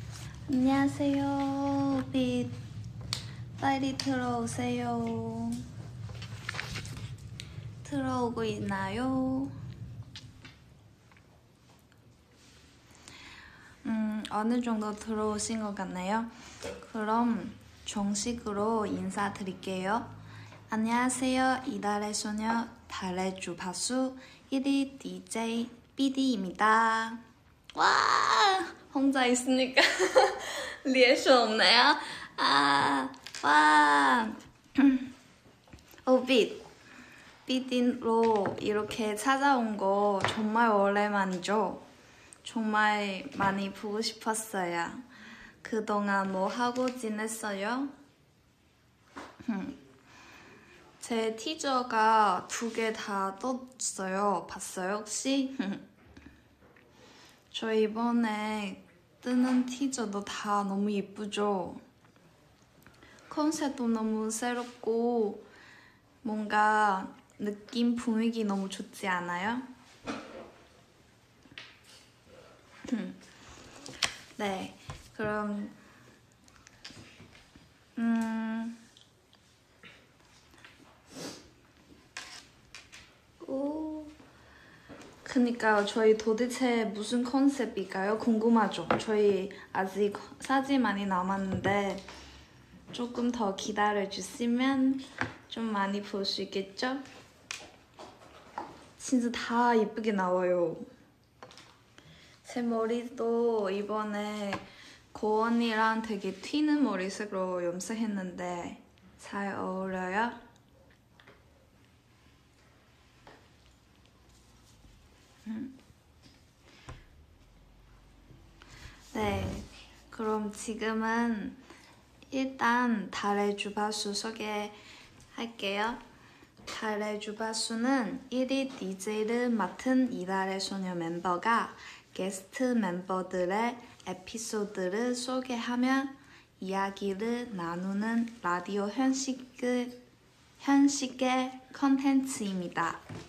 안녕하세요. 빛. 빨리 들어오세요. 들어오고 있나요? 음, 어느 정도 들어오신 것 같나요? 그럼 정식으로 인사드릴게요. 안녕하세요. 이달의 소녀 달의 주파수 1위 DJ BD입니다. 와! 혼자 있으니까 리액션 없네요. 아, 와! 오빛 삐딘로 이렇게 찾아온 거 정말 오랜만이죠. 정말 많이 보고 싶었어요. 그동안 뭐 하고 지냈어요? 흠. 제 티저가 두 개 다 떴어요. 봤어요 혹시? 저 이번에 뜨는 티저도 다 너무 예쁘죠? 컨셉도 너무 새롭고 뭔가 느낌 분위기 너무 좋지 않아요? 네, 그럼 음, 오, 그니까 저희 도대체 무슨 컨셉일까요? 궁금하죠. 저희 아직 사진 많이 남았는데 조금 더 기다려 주시면 좀 많이 볼 수 있겠죠? 진짜 다 예쁘게 나와요. 제 머리도 이번에 고원이랑 되게 튀는 머리색으로 염색했는데 잘 어울려요? 음. 네, 그럼 지금은 일단 달의 주파수 소개할게요. 달의 주파수는 1위 DJ를 맡은 이달의 소녀 멤버가 게스트 멤버들의 에피소드를 소개하며 이야기를 나누는 라디오 현식을, 현식의 컨텐츠입니다.